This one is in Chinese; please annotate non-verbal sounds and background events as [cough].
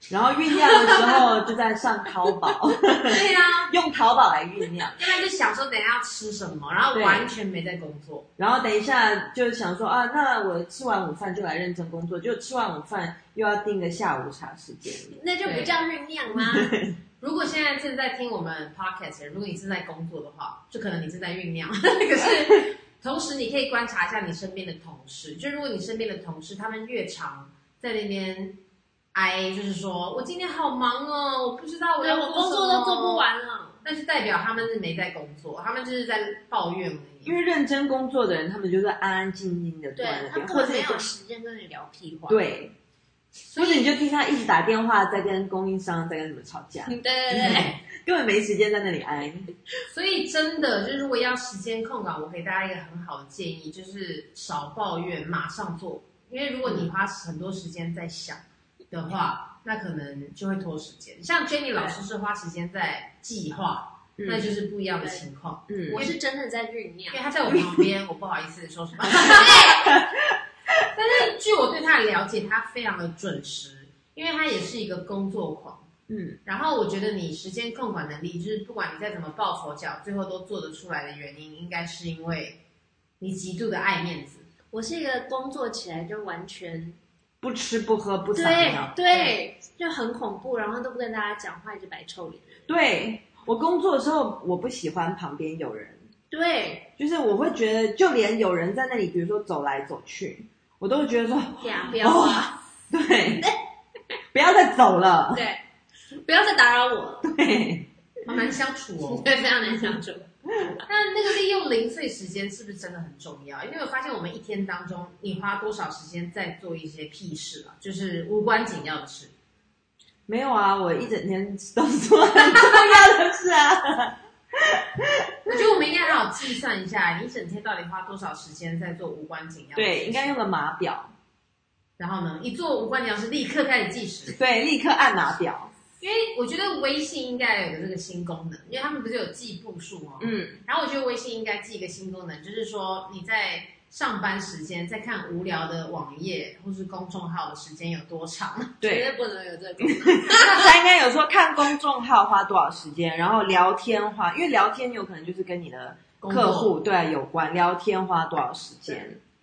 然后酝酿的时候就在上淘宝，对呀、用淘宝来酝酿，要不然就想说等一下要吃什么，然后对完全没在工作。然后等一下就想说啊，那我吃完午饭就来认真工作，就吃完午饭又要定个下午茶时间，那就不对叫酝酿啦、如果现在正在听我们 podcast，的人如果你正在工作的话，就可能你正在酝酿。 [laughs] 可是同时，你可以观察一下你身边的同事，就如果你身边的同事他们越常在那边哀，就是说我今天好忙哦，我不知道我对要我做工作什都么做不，完了。 [laughs] 那就代表他们是没在工作，他们就是在抱怨而已。因为认真工作的人，他们就是安安静静的坐对在那他边，根或本 [laughs] 者没你有时间跟你聊屁话。对，或者你就听他一直打电话，在跟供应商在跟什么吵架，对对对，根本没时间在那里挨。所以真的，就是如果要时间空档，我给大家一个很好的建议，就是少抱怨，马上做。因为如果你花很多时间在想的话，那可能就会拖时间。像 Jenny 老师是花时间在计划，那就是不一样的情况。 [laughs] 嗯我是真的在酝因酿为。他在我旁边，我不好意思说什么。但是据我对他的了解，他非常的准时，因为他也是一个工作狂。嗯，然后我觉得你时间控管能力，就是不管你再怎么抱佛脚，最后都做得出来的原因，应该是因为你极度的爱面子。我是一个工作起来就完全不吃不喝不啊撒对尿。对，就很恐怖，然后都不跟大家讲话，一直摆臭脸。对我工作的时候，我不喜欢旁边有人，对，就是我会觉得，就连有人在那里，比如说走来走去，我都会觉得说，俩哦标啊，， [laughs] 对，不要再走了。对，不要再打扰我了，对，好难相处 [laughs] 哦。对，非常难相处。那那个利用零碎时间是不是真的很重要？因为我发现我们一天当中，你花多少时间在做一些屁事啊，就是无关紧要的事。没有啊，我一整天都做很重要的事 [laughs] 啊。我觉得我们应该好好计算一下，你一整天到底花多少时间在做无关紧要的事情对，应该用个码表，然后呢，一做无关紧要事，立刻开始计时。对，立刻按码表。因为我觉得微信应该有这个新功能，因为他们不是有记步数吗？嗯，然后我觉得微信应该记一个新功能，就是说你在上班时间在看无聊的网页或是公众号的时间有多长？绝对。对不能有这种。那他应该有说看公众号花多少时间，然后聊天花，因为聊天有可能就是跟你的工作客户对有关，聊天花多少时间，